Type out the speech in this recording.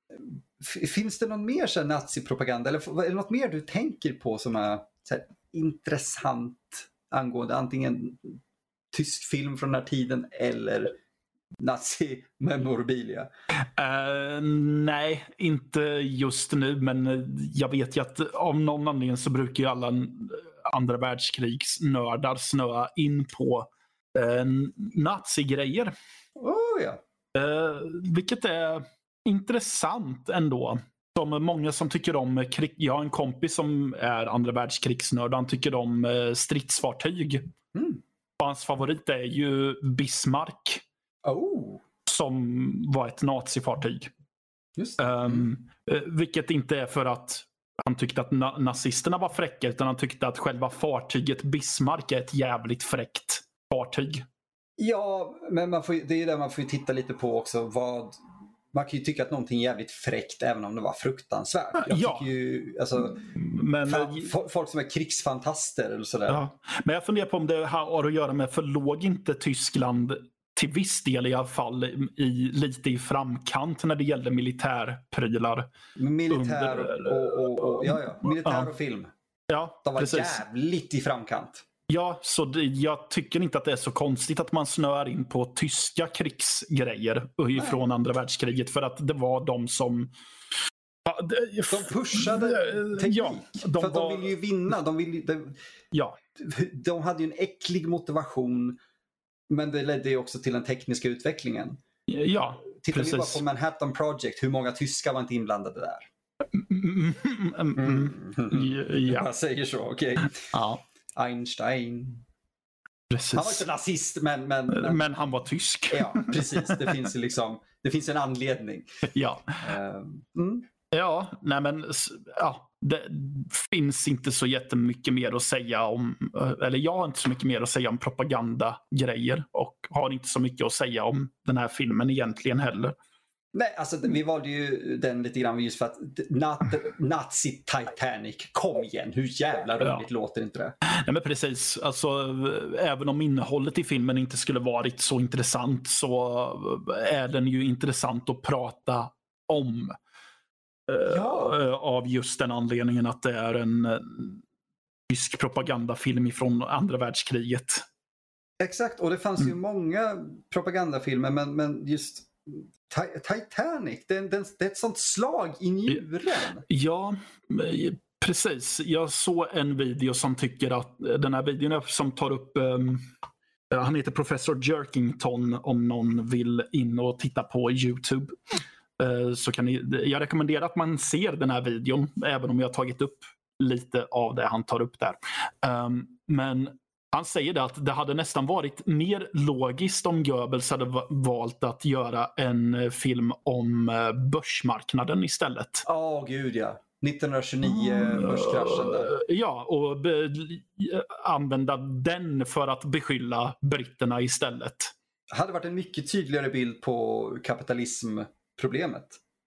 Finns det någon mer så här, nazipropaganda eller är det något mer du tänker på som är här, intressant angående antingen tysk film från den här tiden eller nazi-memorabilia? Uh, nej, inte just nu, men jag vet ju att av någon anledning så brukar ju alla andra världskrigsnördar snöa in på uh, nazigrejer. Oh, ja. Uh, vilket är intressant ändå. Som många som tycker om krig. Jag har en kompis som är andra världskrigsnörd. Han tycker om stridsfartyg. Mm. Hans favorit är ju Bismarck. Oh. Som var ett nazifartyg. Just um, vilket inte är för att han tyckte att na nazisterna var fräcka utan han tyckte att själva fartyget Bismarck är ett jävligt fräckt fartyg. Ja, men man får, det är där man får titta lite på också vad man kan ju tycka att någonting är jävligt fräckt även om det var fruktansvärt. Jag ja. ju, alltså, men, fan, folk som är krigsfantaster eller sådär. Ja. Men jag funderar på om det har att göra med, för låg inte Tyskland till viss del i alla fall i, lite i framkant när det gällde militärprylar. Militär under, och, och, och, ja, ja. Militär och film. Ja, De var precis. jävligt i framkant. Ja, så det, jag tycker inte att det är så konstigt att man snöar in på tyska krigsgrejer från Nej. andra världskriget. För att det var de som... De pushade teknik. Ja, de för var... de ville ju vinna. De, ville, de, ja. de hade ju en äcklig motivation. Men det ledde ju också till den tekniska utvecklingen. Ja, Tittar precis. vi bara på Manhattan Project, hur många tyskar var inte inblandade där? Mm, mm, mm, ja. Jag säger så, okej. Okay. Ja. Einstein. Precis. Han var inte nazist men, men, men... men han var tysk. Ja, precis. Det finns, liksom, det finns en anledning. Ja. Mm. Ja, nej men ja, det finns inte så jättemycket mer att säga om, eller jag har inte så mycket mer att säga om propagandagrejer och har inte så mycket att säga om den här filmen egentligen heller. Nej, alltså vi valde ju den lite grann just för att Nazi Titanic, kom igen, hur jävla roligt ja. låter inte det? Nej men precis, alltså även om innehållet i filmen inte skulle varit så intressant så är den ju intressant att prata om. Eh, ja. Av just den anledningen att det är en eh, tysk propagandafilm från andra världskriget. Exakt, och det fanns mm. ju många propagandafilmer men, men just Titanic, det är, det är ett sånt slag i njuren. Ja, precis. Jag såg en video som tycker att den här videon som tar upp um, han heter Professor Jerkington om någon vill in och titta på Youtube. Uh, så kan ni, jag rekommenderar att man ser den här videon även om jag tagit upp lite av det han tar upp där. Um, men han säger det att det hade nästan varit mer logiskt om Goebbels hade valt att göra en eh, film om eh, börsmarknaden istället. Ja, oh, gud ja. 1929 mm, börskraschen där. Ja, och använda den för att beskylla britterna istället. Det hade varit en mycket tydligare bild på kapitalismproblemet.